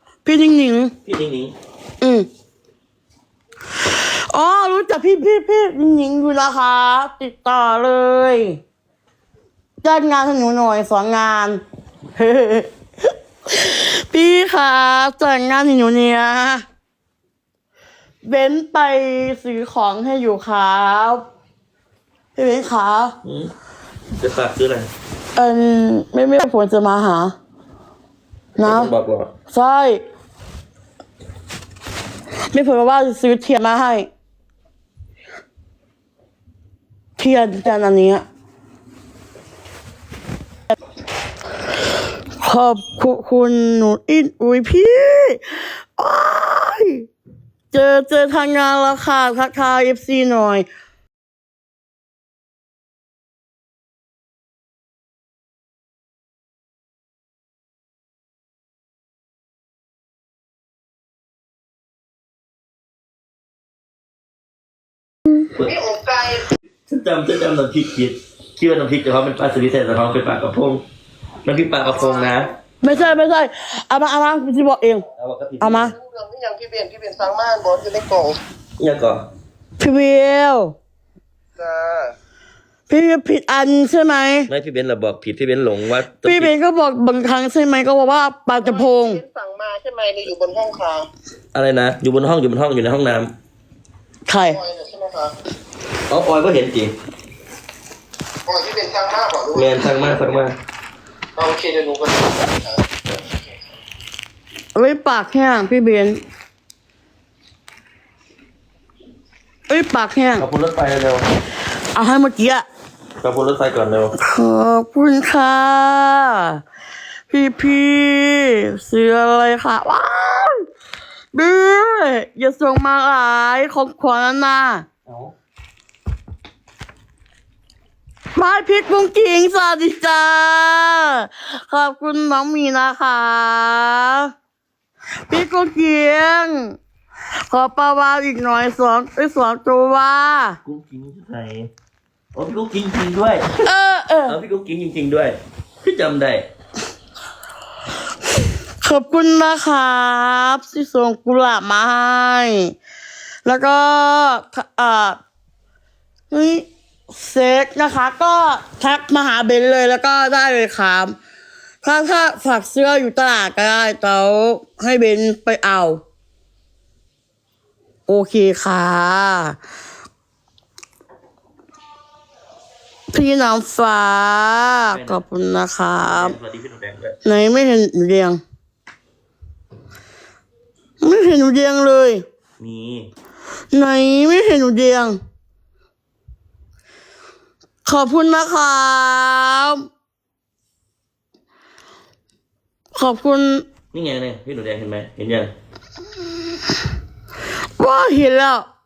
พี่หนิงหนิงพี่หนิงหนิง อืมอ๋อรู้จักพี่พี่พี่หนิงหนิงอยู่นะคะติดต่อเลยจ้างงานให้หนูหน่อยสองงาน พี่คะจ้างงานให้หนูเนี่ยเบ้นไปซื้อของให้อยู่ครับพี่เบ้นคะหืมจะฝากซื้ออะไรเอินไม่ไม่ผลจะมาหานะบอกหรอใช่ ไม่ผลว่าซื้อเทียนมาให้ เทียนจานอันนี้ขอบคุณหนูอินอุ้ยพี่เจอเจอทางงานแล้วค่ะทักทายเอฟซีหน่อย ฉันจำฉันจำน้ำพริกผิดคิดว่าน้ำพริกแต่เขาเป็นปลาสลิดแต่เขาเป็นปลากระพงน้ำพริกปลากระพงนะไม่ใช่ไม่ใช่เอามาเอามาพี่บอกเองเอาปกติเอามารู้เรื่องที่ยังพี่เบนพี่เบนสร้างม่านบอสอยู่ในกล่องเนี่ยก่อนพี่วิวจ้าพี่วิวผิดอันใช่ไหมไม่พี่เบนเราบอกผิดพี่เบนหลงว่าพี่เบนก็บอกบางครั้งใช่ไหมก็บอกว่าปลากระพงพี่เบนสั่งมาใช่ไหมเลยอยู่บนห้องคาอะไรนะอยู่บนห้องอยู่บนห้องอยู่ในห้องน้ ไข่ปอยเนี่ยใช่ไหมคะำอ๋อปอยก็เห็นจริงปอยพี่เบนสร้างม่านบอกรู้แมนสั่งมากสั่งมากโอเคเดี๋ยวหนูก็จะเอาไว้ปากแห้งพี่เบนเอ้ยปากแห้งขอบคุณรถไฟเร็วเอาให้เมื่อกี้อะขอบคุณรถไฟก่อนเร็วขอบคุณค่ะ พี่พี่เสื้ออะไรค่ะว้า วดื้ออย่าส่งมาหลายของขวัญนะเอาพายพี่กุ้งกิ่งสวัสดีจ้าขอบคุณน้องหมีนะคะพี่กุ้งกิ่งขอปลาวานอีกหน่อยสองไอ้ยสองตัวว่ากุ้งกิ้งใส่โอ้พี่กุ้งกิ้งจริงด้วย เออเออ เอาพี่กุ้งกิ้งจริง ๆ ด้วยพี่จำได้ ขอบคุณนะครับที่ส่งกุหลาบมาให้แล้วก็อ่าเฮ้ยเซ็กนะคะ ก็ทักมาหาเบนเลยแล้วก็ได้เลยครับถ้าถ้าฝากเสื้ออยู่ตลาดก็ได้เต้าให้เบนไปเอา โอเคค่ะ พี่น้ำฟ้าขอบคุณนะครับ สวัสดีพี่หนูแดงด้วยไหนไม่เห็นหนูเรียง ไม่เห็นหนูเรียงเลย มีไหนไม่เห็นหนูเรียงขอบคุณนะครับ ขอบคุณนี่ไงเนี่ยพี่หนูแดงเห็นไหมเห็นยังว่าเห็นแล้ว